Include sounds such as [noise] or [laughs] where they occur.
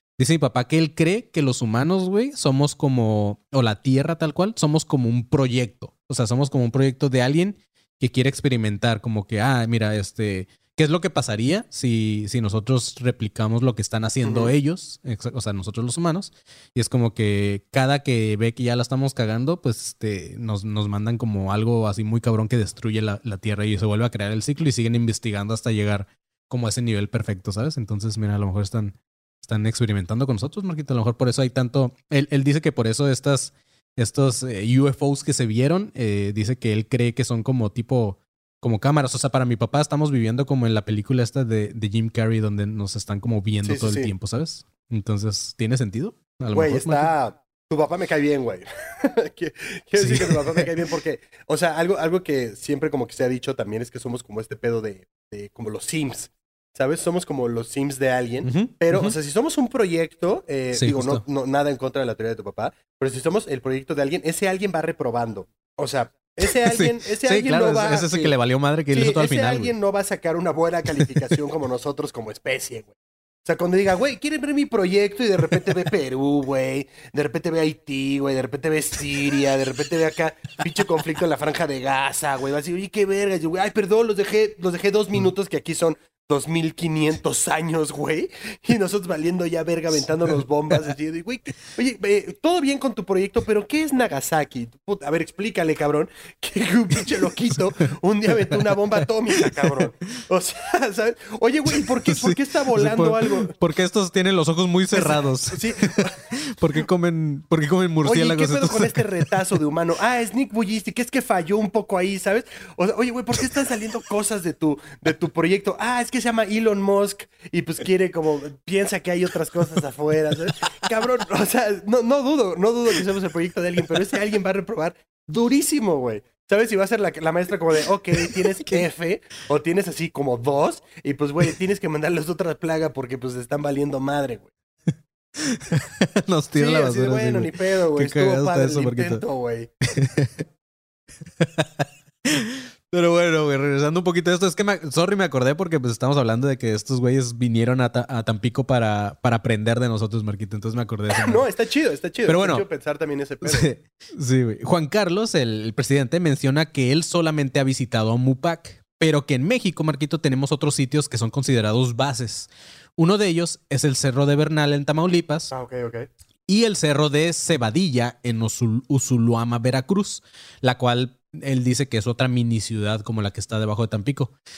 Dice mi papá que él cree que los humanos, güey, somos como, o la Tierra tal cual, somos como un proyecto. O sea, somos como un proyecto de alguien que quiere experimentar, como que, ah, mira, este, ¿qué es lo que pasaría si, si nosotros replicamos lo que están haciendo ellos, o sea, nosotros los humanos? Y es como que cada que ve que ya la estamos cagando, pues este, nos, nos mandan como algo así muy cabrón que destruye la, la Tierra y se vuelve a crear el ciclo y siguen investigando hasta llegar como a ese nivel perfecto, ¿sabes? Entonces, mira, a lo mejor están, están experimentando con nosotros, Marquito. A lo mejor por eso hay tanto. Él, él dice que por eso estas, estos eh, UFOs que se vieron, eh, dice que él cree que son como tipo, como cámaras. O sea, para mi papá estamos viviendo como en la película esta de, de Jim Carrey, donde nos están como viendo Sí, sí, todo el sí. tiempo, ¿sabes? Entonces, ¿tiene sentido? Güey, está. Tu papá me cae bien, güey. [laughs] Quiero decir que tu papá me cae bien porque, o sea, algo, algo que siempre como que se ha dicho también es que somos como este pedo de, de como los Sims. ¿Sabes? Somos como los Sims de alguien. Pero, o sea, si somos un proyecto, eh, Sí, digo, no, no- nada en contra de la teoría de tu papá, pero si somos el proyecto de alguien, ese alguien va reprobando. O sea, ese [laughs] alguien, ese sí, alguien claro, no va es, es ese sí. que le valió madre que hizo todo al ese final. güey. alguien no va a sacar una buena calificación como nosotros como especie, güey. O sea, cuando diga, güey, ¿quieren ver mi proyecto? Y de repente ve Perú, güey. De repente ve Haití, güey. De repente ve Siria. De repente ve acá pinche conflicto en la franja de Gaza, güey. Va a decir, oye, qué verga. Yo, güey, ay, perdón, los dejé, los dejé dos minutos que aquí son 2500 años, güey. Y nosotros valiendo ya verga, aventándonos bombas. Así güey, oye, eh, todo bien con tu proyecto, pero ¿qué es Nagasaki? Puta, a ver, explícale, cabrón. [laughs] Que un pinche loquito un día aventó una bomba atómica, cabrón. O sea, [laughs] ¿sabes? Oye, güey, ¿por qué, ¿por qué está volando por- algo? Porque estos tienen los ojos muy cerrados. Sí. [laughs] ¿Por qué comen, por qué comen Oye, murciélagos? ¿qué pedo con este retazo de humano? Ah, es Nick Bullistic, es que falló un poco ahí, ¿sabes? O sea, oye, güey, ¿por qué están saliendo cosas de tu, de tu proyecto? Ah, es que se llama Elon Musk y pues quiere como, piensa que hay otras cosas afuera, ¿sabes? Cabrón, o sea, no, no dudo, no dudo que seamos el proyecto de alguien, pero ese alguien va a reprobar durísimo, güey. ¿Sabes? Si va a ser la, la maestra como de, ok, tienes [laughs] F o tienes así como dos y pues, güey, tienes que mandarles otra plaga porque pues están valiendo madre, güey. [laughs] Nos Sí, tiran la basura. así, bueno, ni pedo, güey. Estuvo padre eso, el intento, güey. [laughs] Pero bueno, güey, regresando un poquito a esto, es que, me, sorry, me acordé porque pues estamos hablando de que estos güeyes vinieron a, Ta- a Tampico para, para aprender de nosotros, Marquito. Entonces me acordé de eso. [laughs] No, está chido, está chido. Pero Está bueno. chido pensar también ese pedo. Sí, sí, güey. Juan Carlos, el, el presidente, menciona que él solamente ha visitado a Mupac, pero que en México, Marquito, tenemos otros sitios que son considerados bases. Uno de ellos es el Cerro de Bernal en Tamaulipas Ah, ok, ok. y el Cerro de Cebadilla en Usul- Usuluama, Veracruz, la cual él dice que es otra mini ciudad como la que está debajo de Tampico.